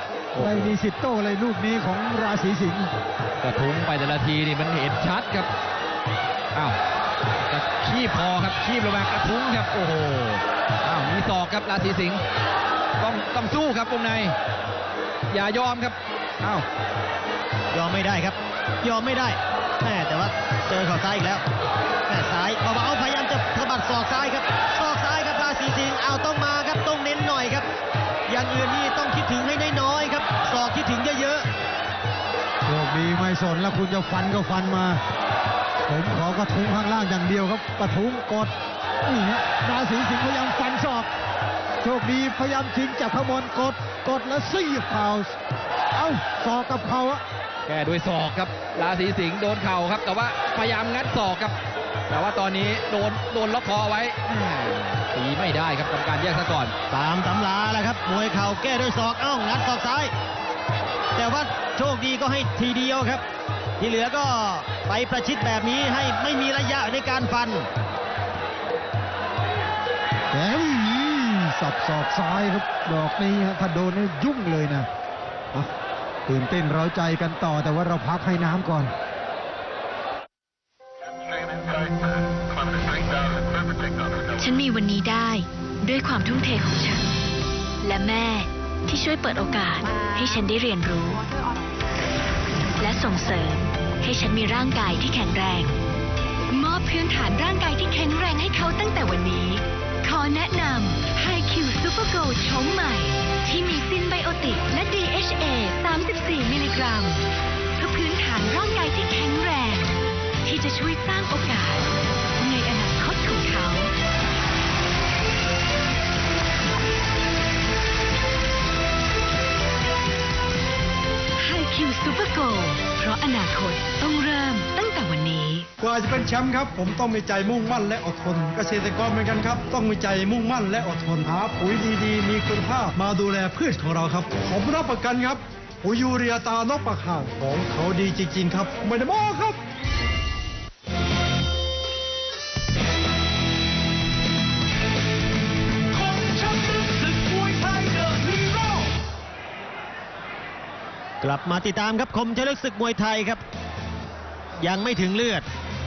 ไม่มีสิทธิ์โต้เลยลูกนี้ของราศีสิงห์กระทุ้งไปแต่ละทีนี่มันเห็นชัดครับอ้าวกระคีบพอครับคีบลงมากระทุ้งครับโอ้โหอ้าวมีศอกครับราศีสิงห์ต้องต้องสู้ครับวงใน อย่ายอมครับอ้าวยอมไม่ได้ครับ ยอมไม่ได้แม่แต่ว่าเจอเข่าซ้ายอีกแล้วแม่ซ้ายเบาๆพยายามจะสะบัดศอกซ้ายครับศอกซ้ายครับราศีสิงห์เอาต้องมาครับต้องเน้นหน่อยครับอย่างอื่นนี่ต้อง ไม่สนแล้วคุณจะฟันก็ฟันมา ผมขอกระทุ้งข้างล่างอย่างเดียวครับกระทุ้งกดนี่ฮะราศีสิงห์พยายามฟันศอก โชคดีพยายามชิงจากข้างบนกดกดแล้วซี่เข่าเอ้าศอกกับเข่าอะแก้ด้วยศอกครับ ราศีสิงห์โดนเข่าครับ แต่ว่าพยายามงัดศอกครับ แต่ว่าตอนนี้โดนโดนล็อกคอไว้อืมตีไม่ได้ครับกรรมการแยกซะก่อนๆตามตำราแหละครับมวยเข่าแก้ด้วยศอกเอ้างัดศอกซ้าย แต่ว่า โชคดีก็ให้ทีเดียวครับ ที่เหลือก็ไปประชิดแบบนี้ให้ไม่มีระยะในการฟันแหมสับศอกซ้ายครับดอกนี้ฮะถ้าโดนนี่ยุ่งเลยนะอะตื่นเต้นเร้าใจกันต่อแต่ว่าเราพักให้น้ำก่อนฉันมีวันนี้ได้ด้วยความทุ่มเทของฉัน และแม่ที่ช่วยเปิดโอกาสให้ฉันได้เรียนรู้ และส่งเสริม ให้ฉันมีร่างกายที่แข็งแรง มอบพื้นฐานร่างกายที่แข็งแรงให้เขาตั้งแต่วันนี้ ขอแนะนำ HiQ Super Go ชมใหม่ ที่มีซินไบโอติกและ DHA 34 มิลลิกรัมเพื่อพื้นฐานร่างกายที่แข็งแรง ที่จะช่วยสร้างโอกาส High Q Super Go เพราะอนาคตต้องเริ่มตั้งแต่วันนี้ กว่าจะเป็นแชมป์ครับ ผมต้องมีใจมุ่งมั่นและอดทน เกษตรกรเหมือนกันครับ ต้องมีใจมุ่งมั่นและอดทนหาปุ๋ยดีๆ มีคุณภาพมาดูแลพืชของเราครับ ผมรับประกันครับปุ๋ยยูเรียตานกปะข่างของเขาดีจริงๆครับไม่ได้โม้ครับ กลับมาติดตามครับคมชลึกศึกมวยไทยครับ ยังไม่ถึงเลือด